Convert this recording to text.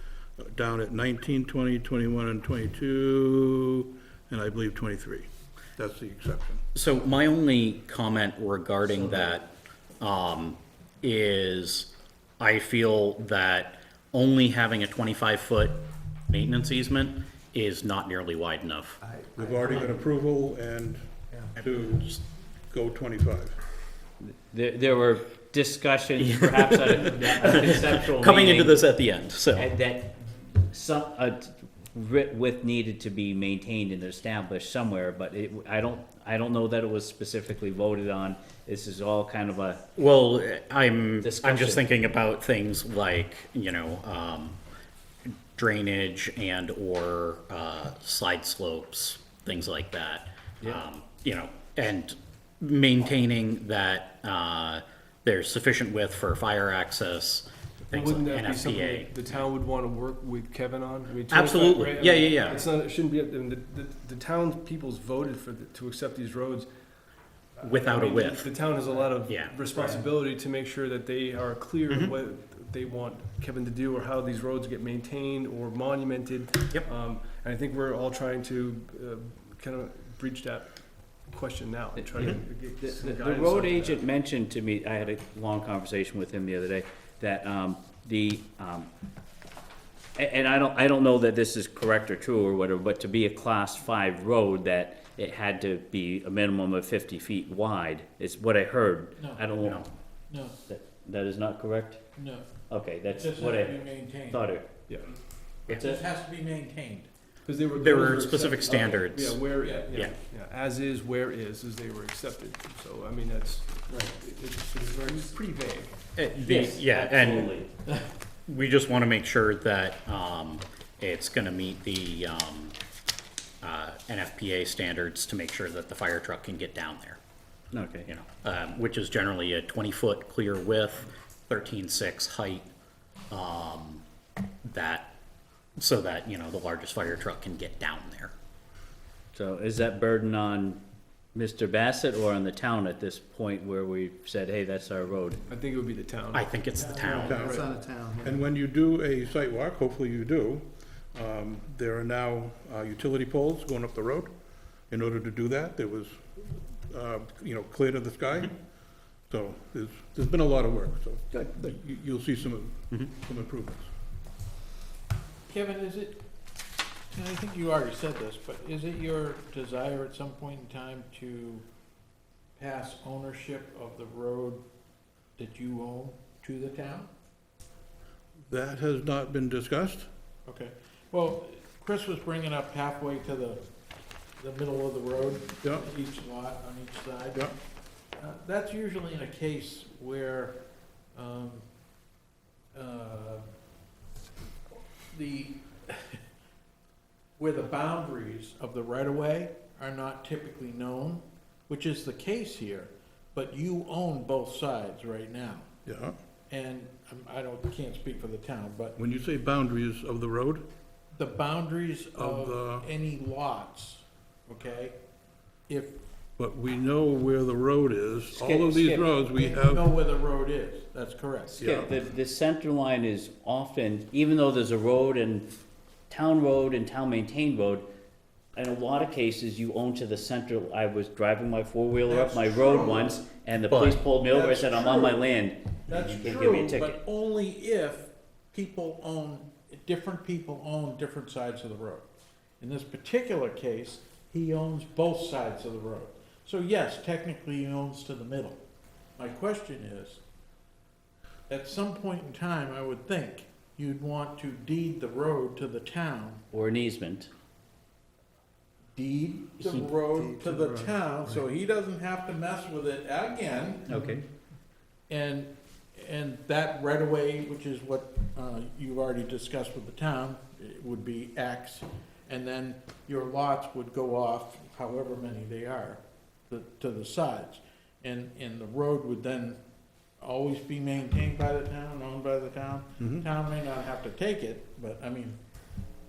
uh, down at 19, 20, 21, and twenty-two, and I believe twenty-three. That's the exception. So my only comment regarding that um, is I feel that only having a 25-foot maintenance easement is not nearly wide enough. We've already got approval and to s- go twenty-five. There, there were discussions, perhaps at a a conceptual Coming into meeting, this at the end, so, and That some, a t- writ width needed to be maintained and established somewhere, but it, I don't, I don't know that it was specifically voted on. This is all kind of a, well, I'm, I'm Discussion. just thinking about things like, you know, um, drainage and/or uh, side slopes, things like that. Um, You know, and maintaining that uh, there's sufficient width for fire access, things like Wouldn't that be something NFPA. that the town would want to work with Kevin on? I mean, 25, Absolutely. right? I Yeah, mean, yeah, yeah. It's not, it shouldn't be, up- I mean, the, the, the town people's voted for, the- to accept these roads. Without a I mean, width. The town has a lot of Yeah. Mm-hmm. responsibility to make sure that they are clear of what they want Kevin to do or how these roads get maintained or monumented. Yep. Um, and I think we're all trying to, uh, kind of breach that question now and try to the, get the some the guidance. road on that. agent mentioned to me, I had a long conversation with him the other day, that, um, the, um, a- and I don't, I don't know that this is correct or true or whatever, but to be a class five road, that it had to be a minimum of fifty feet wide, is what I heard. No. I don't Uh, know. No, That, that is not correct? no, Okay, it that's just has what to I be maintained. thought it. Yeah. Yeah. It just has to be maintained. Cause they were. There those were specific accepted. Okay, standards. Yeah, where, Yeah. yeah, Yeah. yeah, as is, where is, as they were accepted, so, I mean, that's, it- it's, it's very, it's pretty vague. Uh, the- Yes, Yeah, and absolutely. we just want to make sure that um, it's going to meet the um, uh, NFPA standards to make sure that the fire truck can get down there, you Okay, know, um, which is generally a 20-foot clear width, 13.6 height, um, that, so that, you know, the largest fire truck can get down there. so is that burden on Mr. Bassett or on the town at this point where we said, hey, that's our road? I think it would be the town. I think it's the town. Town. It's out of town. And when you do a site walk, hopefully you do, um, there are now, uh, utility poles going up the road. In order to do that, there was, uh, you know, clear to the sky. So there's, there's been a lot of work, so. You, you'll see some, some improvements. Kevin, is it, and I think you already said this, but is it your desire at some point in time to pass ownership of the road that you own to the town? That has not been discussed. Okay, well, Chris was bringing up halfway to the, the middle of the road, Yeah, each lot on each side. yeah, Uh, That's usually in a case where um, uh, the, where the boundaries of the right-of-way are not typically known, which is the case here, but you own both sides right now. yeah. And um, I don't, can't speak for the town, but When you say boundaries of the road, the boundaries Of of any lots, okay? If. but we know where the road is. All Skip, of these skip. roads, we you have, Know where the road is, that's correct. Yeah, the, the center line is often, even though there's a road and town road and town maintained road, in a lot of cases, you own to the center, I was driving my four-wheeler up my road once, and the But- police pulled me over, I That's said, I'm on my true. land. That's You can't give me a true, ticket. but only if people own, different people own different sides of the road. In this particular case, he owns both sides of the road. So yes, technically he owns to the middle. My question is, at some point in time, I would think you'd want to deed the road to the town. Or an easement. Deed the road to the town, so he doesn't have to mess with it again. Okay. And, and that right away, which is what uh, you've already discussed with the town, it would be X. And then your lots would go off, however many they are, to to the sides. And, and the road would then always be Mm-hmm. maintained by the town, owned by the town. Mhm. Town may not have to take it, but I mean,